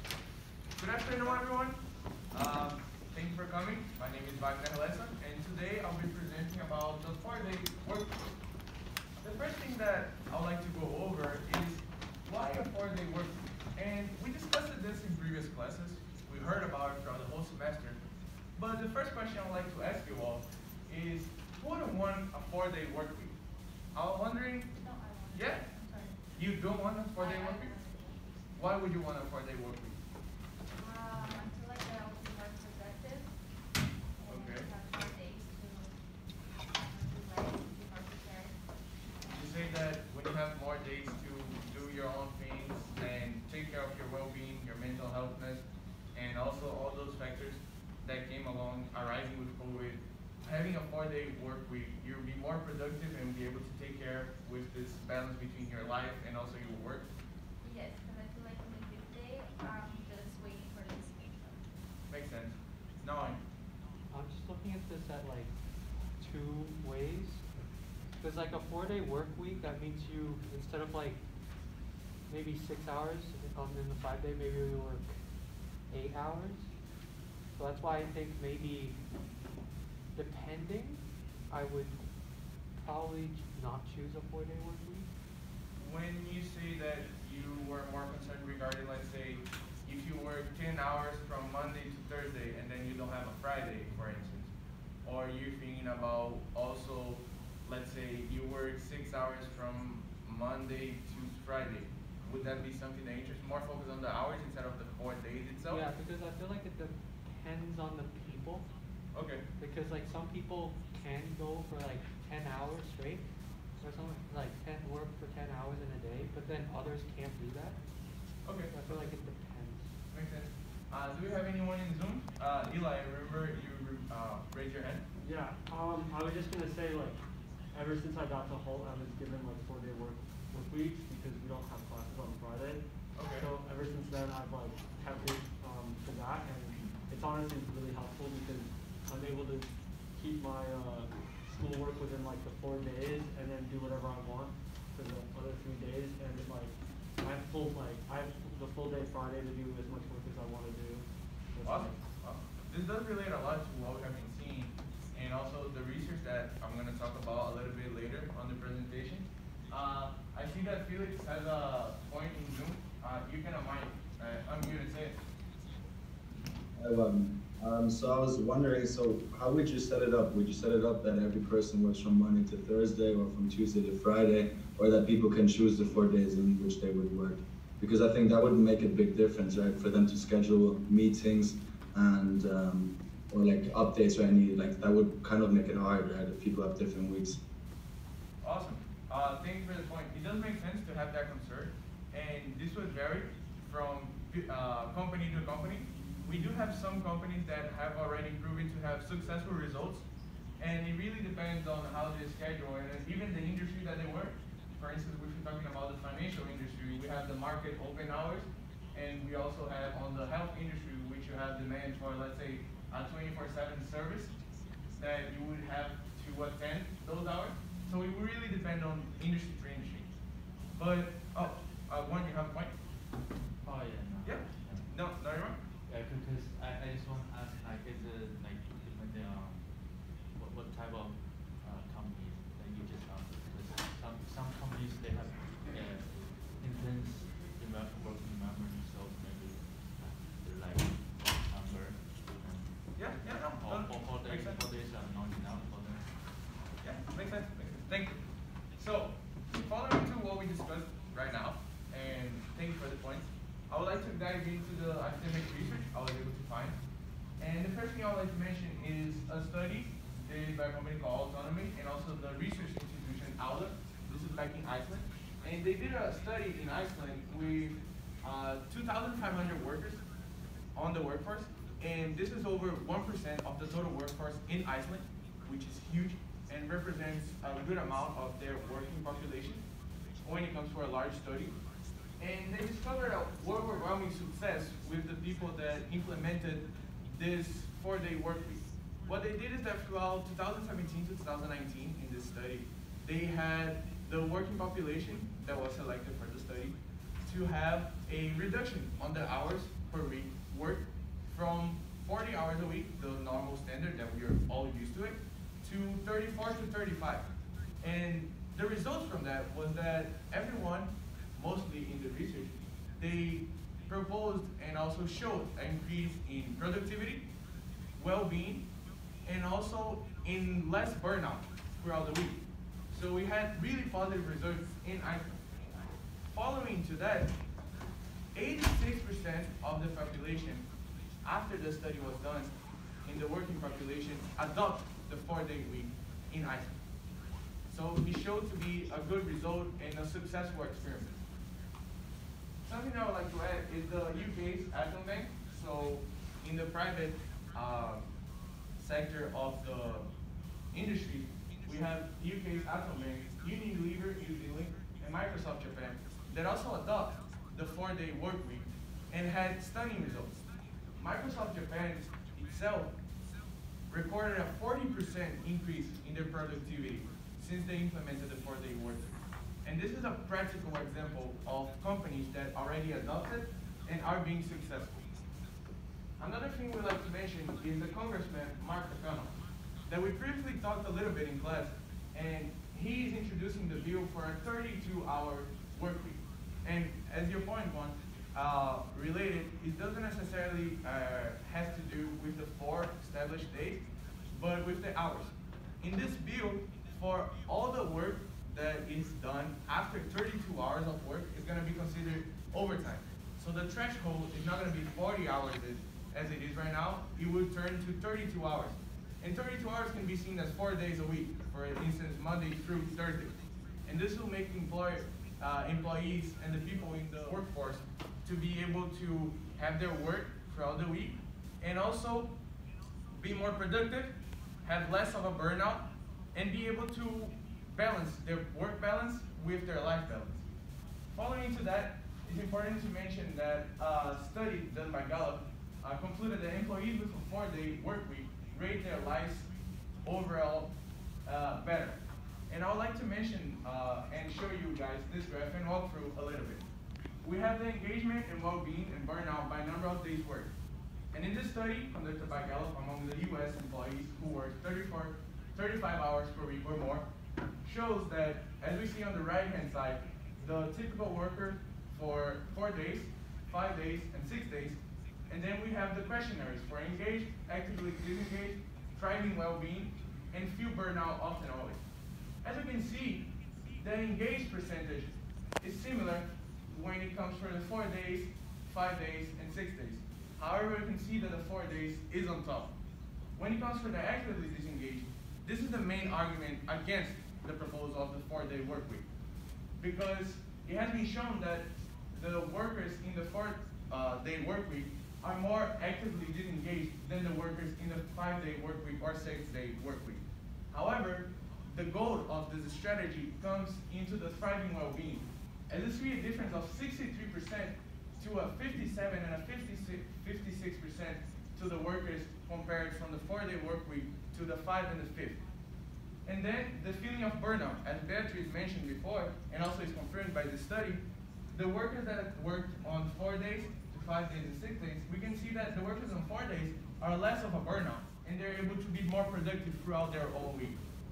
afternoon, everyone. Um, thank you for coming. My name is Wagner Lessa, and today I'll be presenting about the four-day work week. The first thing that I'd like to go over is why a four-day work. And we discussed this in previous classes. We heard about it throughout the whole semester. But the first question I'd like to ask you all is, who would want a four-day work week? I was wondering, No, I. Yeah. I'm you don't want a four-day I- I work week? Why would you want a four-day work week? Um, I feel like I will be more productive. Okay. And have more days to, um, relax, be more prepared. You say that when you have more days to do your own things and take care of your well-being, your mental healthness, and also all those factors that came along arising with COVID, having a four-day work week, you'll be more productive and be able to take care with this balance between your life and also your work. Yes, because I feel like on the fifth day, I'm just waiting for this paycheck. Makes sense. Now, I'm just looking at this at like two ways. Cause like a four day work week, that means you, instead of like maybe six hours on in the five day, maybe you work eight hours. So that's why I think maybe depending, I would probably not choose a four day work week. when you say that you were more concerned regarding, let's say, if you work ten hours from Monday to Thursday and then you don't have a Friday, for instance, or you're thinking about also, let's say, you work six hours from Monday to Friday, would that be something that interests more focus on the hours instead of the four days itself? Yeah, because I feel like it depends on the people. Okay. Because like some people can go for like ten hours straight, or something like ten work for ten hours in a day, but then others can't do that. Okay. I feel like it depends. Makes sense. Uh, do we have anyone in Zoom? Uh, Eli, remember you uh, raised your hand? Yeah, um, I was just gonna say like, ever since I got to Hult, I was given like four day work, work weeks because we don't have classes on Friday. Okay. So ever since then, I've like kept it, um, to that and it's honestly really helpful because I'm able to keep my, uh, schoolwork within like the four days and then do whatever I want for the other three days and it, like, I have full, like, I have the full day Friday to do as much work as I wanna do. It's Awesome. like- Awesome. This does relate a lot to what we have been seeing and also the research that I'm going to talk about a little bit later on the presentation. Uh, I see that Felix has a point in Zoom. Uh, you can unmute, uh, unmute and say it. Hi, um, um, so I was wondering, so how would you set it up? Would you set it up that every person works from Monday to Thursday or from Tuesday to Friday, or that people can choose the four days in which they would work? Because I think that would make a big difference, right? For them to schedule meetings and, um, or like updates or any, like that would kind of make it hard, right? If people have different weeks. Awesome. Uh, thank you for the point. It does make sense to have that concern, and this would vary from uh, company to company. We do have some companies that have already proven to have successful results, and it really depends on how they schedule and even the industry that they work. For instance, if we're talking about the financial industry, we have the market open hours, and we also have on the health industry, which you have demand for, let's say, a 24/7 service that you would have to attend those hours. So it really depend on industry to industry. But oh, uh, one you have a point? Oh, yeah, no. Yeah. No, no, you're wrong. Because I, I just want to ask, like, is it like different, um, what, what type of, uh, companies that you just answered? Because some, some companies, they have, uh, intense emo- working environment, so maybe they're like longer. and Yeah, yeah, no, Or, no, or four days, makes sense. four days are not enough for them. Yeah, makes sense. Makes sense. Thank you. So, following to what we discussed right now, and thank you for the points. I would like to dive into the academic research I was able to find. And the first thing I would like to mention is a study did by a company called Autonomy and also the research institution Alda. This is back in Iceland. And they did a study in Iceland with uh, 2,500 workers on the workforce. And this is over 1% of the total workforce in Iceland, which is huge and represents a good amount of their working population when it comes to a large study. And they discovered a overwhelming success with the people that implemented this four-day work week. What they did is that throughout 2017 to 2019 in this study, they had the working population that was selected for the study to have a reduction on the hours per week worked from 40 hours a week, the normal standard that we are all used to it, to 34 to 35. And the results from that was that everyone, mostly in the research, they proposed and also showed an increase in productivity, well-being, and also in less burnout throughout the week. So we had really positive results in Iceland. Following to that, 86% of the population, after the study was done, in the working population, adopt the four-day week in Iceland. So it showed to be a good result and a successful experiment. Something I would like to add is the UK's Atom Bank. So in the private uh, sector of the industry, we have UK's Atom Bank, Unilever Zealand, and Microsoft Japan that also adopt the four-day work week and had stunning results. Microsoft Japan itself recorded a 40% increase in their productivity since they implemented the four-day work week. And this is a practical example of companies that already adopted and are being successful. Another thing we'd like to mention is the Congressman, Mark Takano, that we previously talked a little bit in class, and he's introducing the bill for a 32-hour work week. And as your point one, uh, related, it doesn't necessarily uh, have to do with the four established days, but with the hours. In this bill, for all the work that is done after 32 hours of work is going to be considered overtime. So the threshold is not going to be 40 hours as it is right now. It would turn to 32 hours. And 32 hours can be seen as four days a week, for instance, Monday through Thursday. And this will make employer, uh, employees and the people in the workforce to be able to have their work throughout the week and also be more productive, have less of a burnout, and be able to balance their work balance with their life balance. Following to that, it's important to mention that a study done by Gallup uh, concluded that employees with a four-day work week rate their lives overall uh, better. And I would like to mention uh, and show you guys this graph and walk through a little bit. We have the engagement and well-being and burnout by number of days worked. And in this study conducted by Gallup among the US employees who work 34, 35 hours per week or more, shows that, as we see on the right-hand side, the typical worker for four days, five days, and six days, and then we have the questionnaires for engaged, actively disengaged, thriving well-being, and few burnout often always. As you can see, the engaged percentage is similar when it comes for the four days, five days, and six days. However, you can see that the four days is on top. When it comes for the actively disengaged, this is the main argument against the proposal of the four-day work week. Because it has been shown that the workers in the four-day uh, work week are more actively disengaged than the workers in the five-day work week or six-day work week. However, the goal of this strategy comes into the thriving well-being. As you see a difference of 63% to a 57 and a 56% to the workers compared from the four-day work week to the five and the fifth. And then the feeling of burnout, as Beatrice mentioned before, and also is confirmed by the study, the workers that worked on four days to five days and six days, we can see that the workers on four days are less of a burnout, and they're able to be more productive throughout their whole week.